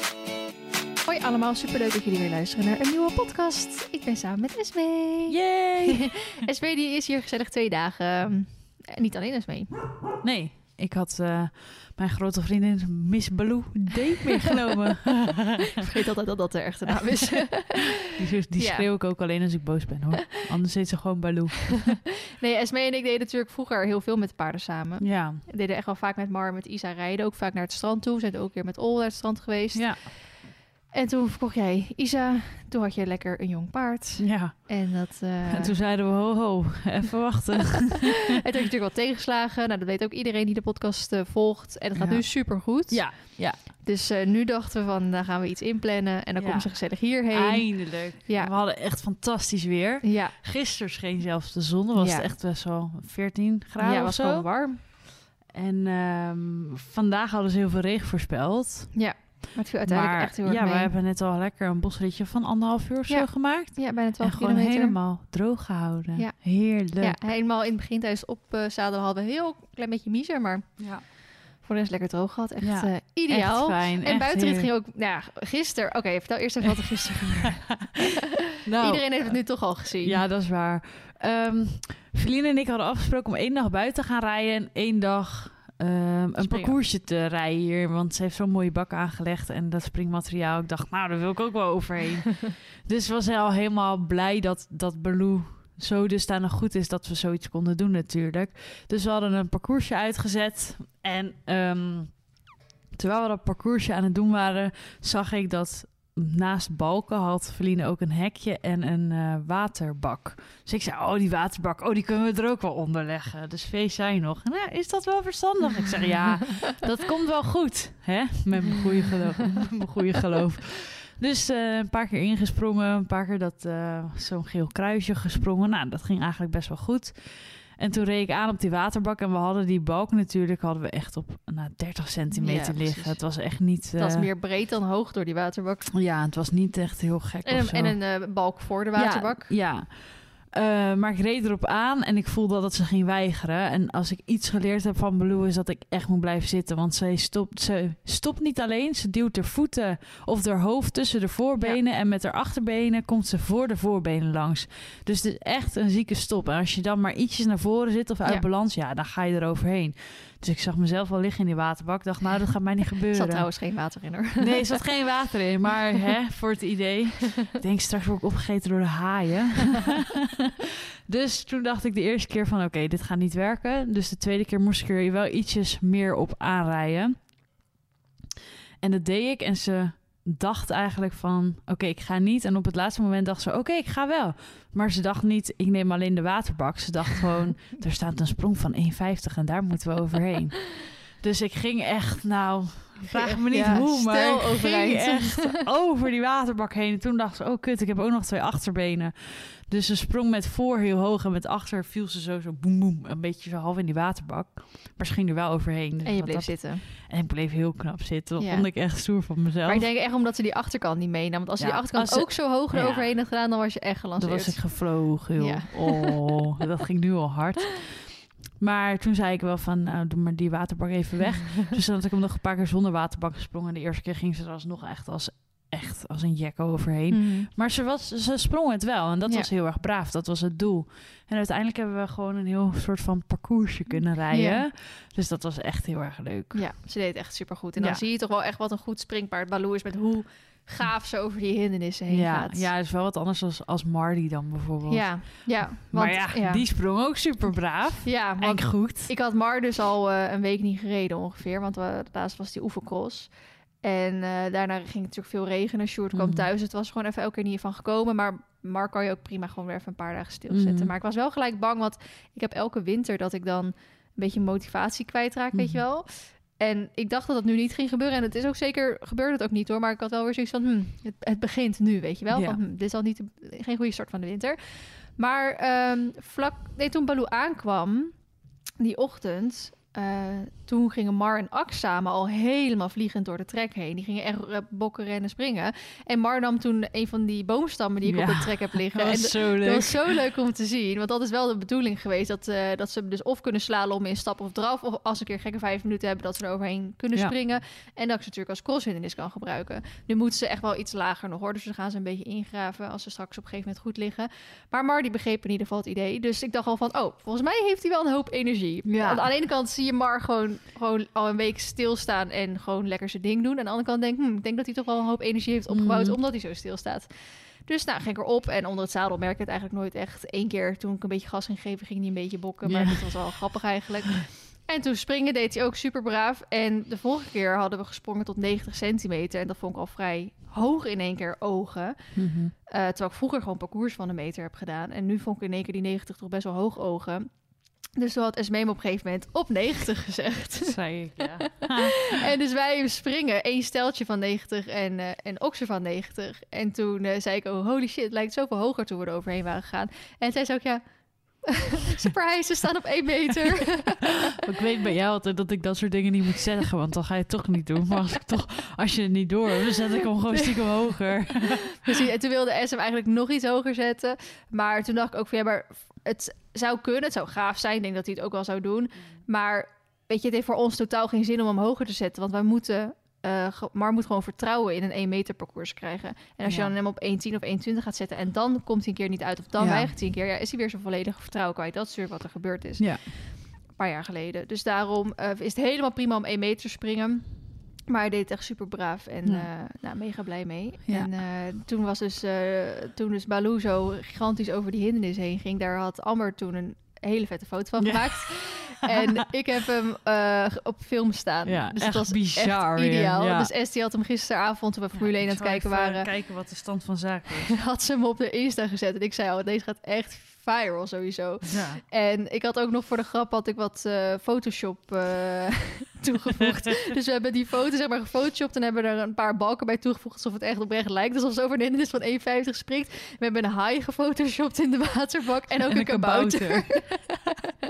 Hoi allemaal, superleuk dat jullie weer luisteren naar een nieuwe podcast. Ik ben samen met Esme. Yay! Esme die is hier gezellig twee dagen. Niet alleen Esme. Nee, ik had eh, mijn grote vriendin Miss Baloo Date meegenomen. Ik vergeet altijd dat dat de echte naam is. die die Ja. schreeuw ik ook alleen als ik boos ben hoor. Anders heet ze gewoon Baloo. nee, Esme en ik deden natuurlijk vroeger heel veel met paarden samen. Ja, We deden echt wel vaak met Mar met Isa rijden. Ook vaak naar het strand toe. We zijn ook een keer met Ol naar het strand geweest. ja, En toen verkocht jij Isa. Toen had je lekker een jong paard. ja. En dat... eh, En toen zeiden we, ho ho, even wachten. En toen had je natuurlijk wat tegenslagen. Nou, dat weet ook iedereen die de podcast eh, volgt. En het gaat Ja. nu super goed. ja, ja, Dus eh, nu dachten we van, daar gaan we iets inplannen. En dan Ja. komen ze gezellig hierheen. eindelijk. Ja. We hadden echt fantastisch weer. Ja, Gisteren scheen zelfs de zon. Dan was Ja. het echt best wel 14 graden ja was zo. gewoon warm. En ehm, vandaag hadden ze heel veel regen voorspeld. Ja, maar het viel uiteindelijk maar echt heel erg ja, mee. we hebben net al lekker een bosritje van anderhalf uur of Ja. zo gemaakt. Ja, bijna 12 En gewoon helemaal droog gehouden. Ja. Heerlijk. Ja, helemaal in het begin tijdens het opzadelen hadden we een heel klein beetje miezer. Maar Ja. voor de rest lekker droog gehad. Echt Ja, eh, ideaal. Echt fijn. en buitenrit ging ook... Nou ja, gisteren... Oké, vertel eerst even wat er gisteren gebeurde. Nou, Iedereen heeft het nu toch al gezien. Ja, dat is waar. Feline en ik hadden afgesproken om één dag buiten te gaan rijden en één dag ehm, een parcoursje te rijden hier. Want ze heeft zo'n mooie bak aangelegd en dat springmateriaal. Ik dacht, nou, daar wil ik ook wel overheen. dus was al helemaal blij dat, dat Baloo zo dusdanig goed is dat we zoiets konden doen natuurlijk. Dus we hadden een parcoursje uitgezet en... ehm, Terwijl we dat parcoursje aan het doen waren, zag ik dat naast balken had Feline ook een hekje en een eh, waterbak. Dus ik zei, oh, die waterbak, oh, die kunnen we er ook wel onder leggen. Dus feest zei nog, nou, is dat wel verstandig? Ik zeg, ja, dat komt wel goed, hè? Met mijn goede geloof. Mijn goede geloof. Dus eh, een paar keer ingesprongen, een paar keer dat eh, zo'n geel kruisje gesprongen. Nou, dat ging eigenlijk best wel goed. En toen reed ik aan op die waterbak en we hadden die balk natuurlijk hadden we echt op nou, 30 centimeter Ja, liggen. Het was echt niet... Het was eh, meer breed dan hoog door die waterbak. Ja, het was niet echt heel gek en een eh, balk voor de waterbak. Ja, ja. Eh, maar ik reed erop aan en ik voelde dat ze ging weigeren. En als ik iets geleerd heb van Baloo is dat ik echt moet blijven zitten. Want ze stopt, ze stopt niet alleen. Ze duwt haar voeten of haar hoofd tussen de voorbenen. En met haar achterbenen komt ze voor de voorbenen langs. Dus het is echt een zieke stop. En als je dan maar ietsjes naar voren zit of uit Ja. balans, ja, dan ga je eroverheen. Dus ik zag mezelf wel liggen in die waterbak. Ik dacht, nou, dat gaat mij niet Er gebeuren. zat trouwens geen water in hoor. Nee, er zat geen water in, maar hè, voor het idee. Ik denk, straks word ik opgegeten door de haaien. dus toen dacht ik de eerste keer van, oké, dit gaat niet werken. Dus de tweede keer moest ik er wel ietsjes meer op aanrijden. En dat deed ik en ze dacht eigenlijk van, oké, ik ga niet. En op het laatste moment dacht ze, oké, ik ga wel. Maar ze dacht niet, ik neem alleen de waterbak. Ze dacht gewoon, er staat een sprong van 1,50 en daar moeten we overheen. Dus ik ging echt, nou, vraag me niet Ja, hoe, maar ik ging echt over die waterbak heen. En toen dacht ze, oh kut, ik heb ook nog twee achterbenen. Dus ze sprong met voor heel hoog en met achter viel ze zo, zo boem boem, een beetje zo half in die waterbak. Maar ze ging er wel overheen. Dus En je bleef dat- zitten. En ik bleef heel knap zitten. Dat Ja. vond ik echt stoer van mezelf. Maar ik denk echt omdat ze die achterkant niet meenam. Want als ze Ja, die achterkant ze- ook zo hoog eroverheen had gedaan, dan was je echt Dan gelanceerd. was ik gevlogen, joh. Ja. Oh, dat ging nu al hard. Maar toen zei ik wel van, nou, doe maar die waterbak even weg. dus dan had ik hem nog een paar keer zonder waterbak gesprongen. De eerste keer ging ze er alsnog echt als, echt als een jek overheen. Mhm. Maar ze, was, ze sprong het wel en dat Ja. was heel erg braaf. Dat was het doel. En uiteindelijk hebben we gewoon een heel soort van parcoursje kunnen rijden. Ja. Dus dat was echt heel erg leuk. Ja, ze deed het echt supergoed. En dan Ja. zie je toch wel echt wat een goed springpaard Baloo is met hoe gaaf ze over die hindernissen heen Ja, gaat. ja, is wel wat anders als, als Marty dan bijvoorbeeld. ja, ja. Want, maar ja, die sprong ook super braaf. ja, En goed. ik had Mar dus al eh, een week niet gereden ongeveer. Want laatst was die oefencross. En eh, daarna ging het natuurlijk veel regenen. Sjoerd kwam Mhm. thuis. Het was gewoon even elke keer niet van gekomen. Maar Mar kan je ook prima gewoon weer even een paar dagen stilzetten. Mhm. Maar ik was wel gelijk bang, want ik heb elke winter dat ik dan een beetje motivatie kwijtraak, weet je Mhm. wel. En ik dacht dat dat nu niet ging gebeuren. En het is ook zeker, gebeurde het ook niet hoor. Maar ik had wel weer zoiets van, hmm, het, het begint nu, weet je wel. Ja. Van, hmm, dit is al niet geen goede start van de winter. Maar ehm, vlak, nee, toen Baloo aankwam, die ochtend, eh, toen gingen Mar en Ax samen al helemaal vliegend door de trek heen. Die gingen echt eh, bokken, rennen, springen. En Mar nam toen een van die boomstammen die ik Ja. op de trek heb liggen. Dat en was d- zo leuk. dat was zo leuk om te zien. Want dat is wel de bedoeling geweest. Dat, eh, dat ze dus of kunnen slalommen in stap of draf. Of als ze een keer gekke vijf minuten hebben, dat ze er overheen kunnen Ja. springen. En dat ik ze natuurlijk als crosshindernis kan gebruiken. Nu moeten ze echt wel iets lager nog hoor. Dus we gaan ze een beetje ingraven als ze straks op een gegeven moment goed liggen. Maar Mar die begreep in ieder geval het idee. Dus ik dacht al van, oh, volgens mij heeft hij wel een hoop energie. Ja. Aan de ene kant zie je Mar gewoon, gewoon al een week stilstaan en gewoon lekker zijn ding doen. Aan de andere kant denk ik, hm, ik denk dat hij toch wel een hoop energie heeft opgebouwd Mhm. omdat hij zo stilstaat. Dus nou, ging ik erop en onder het zadel merk ik het eigenlijk nooit echt. Eén keer toen ik een beetje gas ging geven, ging hij een beetje bokken. Maar Ja. dat was wel grappig eigenlijk. En toen springen deed hij ook super braaf. En de vorige keer hadden we gesprongen tot 90 centimeter. En dat vond ik al vrij hoog in één keer ogen. Eh, terwijl ik vroeger gewoon parcours van een meter heb gedaan. En nu vond ik in één keer die 90 toch best wel hoog ogen. Dus toen had Esmee me op een gegeven moment op 90 gezegd. Zei ik, ja. en dus wij springen, één steltje van 90 en, eh en van 90. En toen eh, zei ik, oh holy shit, het lijkt zoveel hoger toen we er overheen waren gegaan. En zij zei ook, ja, surprise, ze staan op 1 meter. ik weet bij jou altijd dat ik dat soort dingen niet moet zeggen, want dan ga je het toch niet doen. Maar als, ik toch, als je het niet door hebt, dan zet ik hem gewoon stiekem hoger. Precies, en toen wilde S hem eigenlijk nog iets hoger zetten. Maar toen dacht ik ook van ja, maar het zou kunnen, het zou gaaf zijn. Ik denk dat hij het ook wel zou doen. Maar weet je, het heeft voor ons totaal geen zin om hem hoger te zetten. Want wij moeten, eh, Mar moet gewoon vertrouwen in een 1 meter parcours krijgen. En als je dan hem op 1,10 of 1,20 gaat zetten en dan komt hij een keer niet uit of dan Ja. weigert hij een keer, ja, is hij weer zijn volledige vertrouwen kwijt. Dat is natuurlijk wat er gebeurd is Ja. een paar jaar geleden. Dus daarom eh, is het helemaal prima om 1 meter te springen. Maar hij deed het echt super braaf en Ja. eh, nou, mega blij mee. Ja. En eh, toen was dus, eh, toen dus Baloo zo gigantisch over die hindernis heen ging, daar had Amber toen een hele vette foto van Ja. En ik heb hem eh, op film staan. Ja, dus echt het was bizar echt ideaal. ja. Dus Estie had hem gisteravond toen we Formule 1 aan het kijken waren, kijken wat de stand van zaken is. had ze hem op de Insta gezet. En ik zei al, deze gaat echt viral sowieso. Ja. En ik had ook nog voor de grap had ik wat eh, Photoshop eh, toegevoegd. dus we hebben die foto zeg maar gefotoshopt en hebben er een paar balken bij toegevoegd alsof het echt oprecht lijkt. Alsof ze over een hindernis van 1,50 springt. We hebben een haai gefotoshopt in de waterbak en ook En een kabouter.